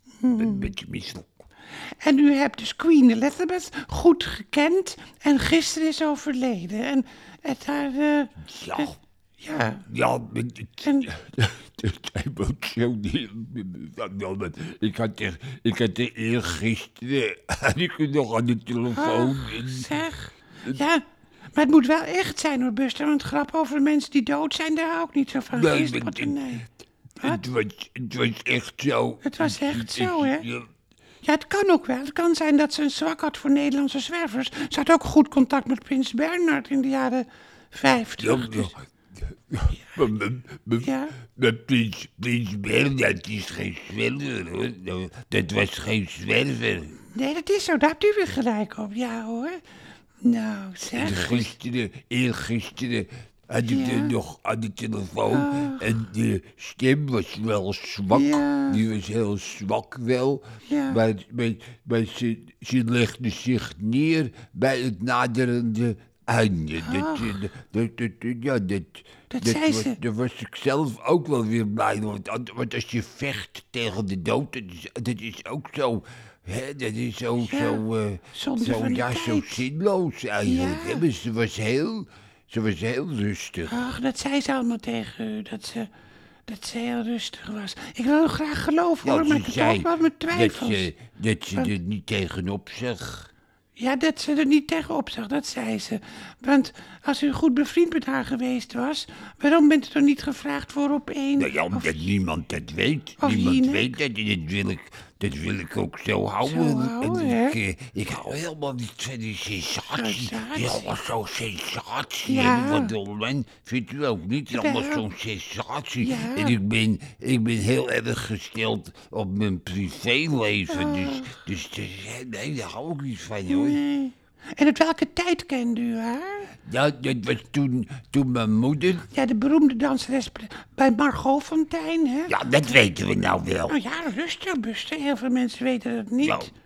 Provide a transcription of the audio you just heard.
Hmm. Een beetje misselijk. En u hebt dus Queen Elizabeth goed gekend en gisteren is overleden. En het haar... eh, Ja, ja, ja, maar het- en... het emotioneert Ik had er, ik had er eergisteren, had ik er nog aan de telefoon. Ach, zeg. Ja, maar het moet wel echt zijn hoor, Buster. Want grap over mensen die dood zijn, daar hou ik niet zo van. Nee, Eerst maar- potten, nee. Het was, het was echt zo. Het was echt zo, hè? Ja, Ja, het kan ook wel. Het kan zijn dat ze een zwak had voor Nederlandse zwervers. Ze had ook goed contact met prins Bernhard in de jaren 50. ja, Dus- ja. Maar mijn- mijn- Ja. Maar prins, prins Bernhard is geen zwerver, hoor. Nou, Dat was geen zwerver. Nee, dat is zo. Daar hebt u weer gelijk op. Ja hoor. Nou, zeg. Gisteren, eergisteren, had ik Ja. Oh. er nog aan de telefoon. En de stem was wel zwak. Ja. Die was heel zwak wel. Ja. Maar, maar, maar ze, ze legde zich neer bij het naderende einde. Dat, eh, dat, dat, ja, dat, Oh. Dat zei was, ze. Daar was ik zelf ook wel weer blij. om, Want, an- want als je vecht tegen de dood, dat is, dat is ook zo... Hè, dat is zo... Ja. zo eh, Zonde zo, van de ja, zo tijd. zinloos eigenlijk. Ja. Oh, hè, maar ze was heel, ze was heel rustig. Ach, dat zei ze allemaal tegen u. Dat ze, dat ze heel rustig was. Ik wil u graag geloven hoor, Ja, oh, maar ze ik heb zei ook wel mijn dat twijfels. ze, dat ze er niet tegenop zag. Ja, dat ze er niet tegenop zag, dat zei ze. Want als u goed bevriend met haar geweest was, waarom bent u dan niet gevraagd voor op één? Nou ja, omdat niemand dat weet. of niemand Jinek. weet dat. En dat wil ik, dat wil ik ook zo houden. Zo houden, en hè? ik, eh, ik hou helemaal niet van die sensatie. Sensatie. Ja, zo'n sensatie. Ja. En wat wil men? Vindt u ook niet? Allemaal zo'n sensatie. Ja. En ik ben, ik ben heel erg gesteld op mijn privéleven. Ah. Dus, dus eh, nee, daar hou ik niet van hoor. Nee. En uit welke tijd kende u haar? Ja, dat was toen, toen mijn moeder... Ja, de beroemde danseres bij Margot Fontijn, hè? Ja, dat weten we nou wel. Nou ja, rustig, Buster. Heel veel mensen weten dat niet. Nou.